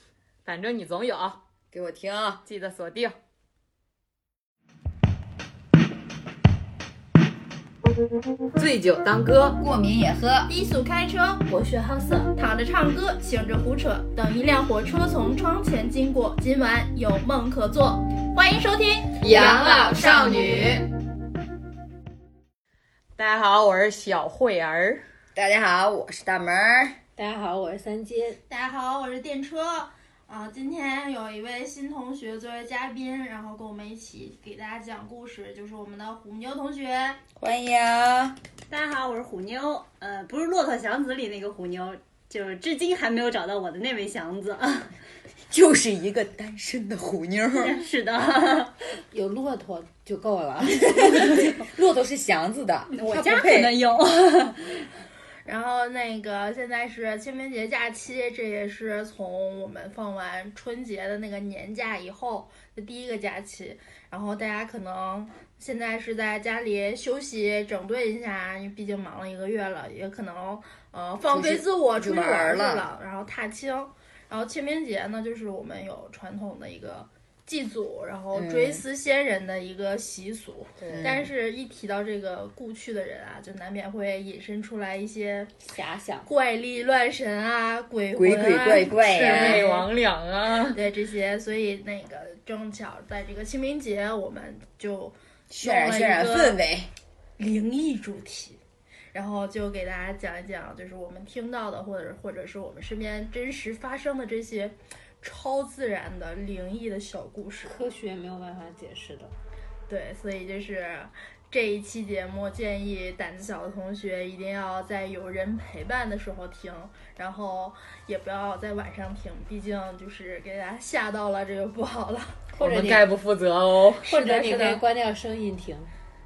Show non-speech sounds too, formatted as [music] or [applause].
反正你总有，给我听。记得锁定。醉酒当歌，过敏也喝，低速开车，博学好色，躺着唱歌，醒着胡扯。等一辆火车从窗前经过，今晚有梦可做。欢迎收听《》。大家好，我是小慧儿。大家好，我是大门儿。大家好，我是三金。大家好，我是电车。啊，今天有一位新同学作为嘉宾，然后跟我们一起给大家讲故事，就是我们的虎妞同学。欢迎，大家好，我是虎妞，呃，不是《骆驼祥子》里那个虎妞，就是至今还没有找到我的那位祥子。 [laughs] 就是一个单身的虎妞儿，是的，有骆驼就够了。 [laughs] 骆驼是祥子的，我它不家可配能有。然后那个现在是清明节假期，这也是从我们放完春节的那个年假以后的第一个假期。然后大家可能现在是在家里休息整顿一下，因为毕竟忙了一个月了，也可能呃放飞自我出出去去玩儿去玩儿了，然后踏青。然后清明节呢，就是我们有传统的一个祭祖，然后追嗯思先人的一个习俗。嗯但是，一提到这个故去的人啊，就难免会引申出来一些遐想，怪力乱神啊、鬼鬼魂啊、鬼怪怪魑呀魅魅魍魉哎啊！对这些。所以，那个正巧在这个清明节，我们就渲染渲染氛围，灵异主题，然后就给大家讲一讲，就是我们听到的，或者或者是我们身边真实发生的这些超自然的灵异的小故事。科学没有办法解释的。对，所以就是这一期节目，建议胆子小的同学一定要在有人陪伴的时候听，然后也不要在晚上听，毕竟就是给大家吓到了，这就不好了。我或者们你，概不负责哦。或者你是的可以关掉声音听，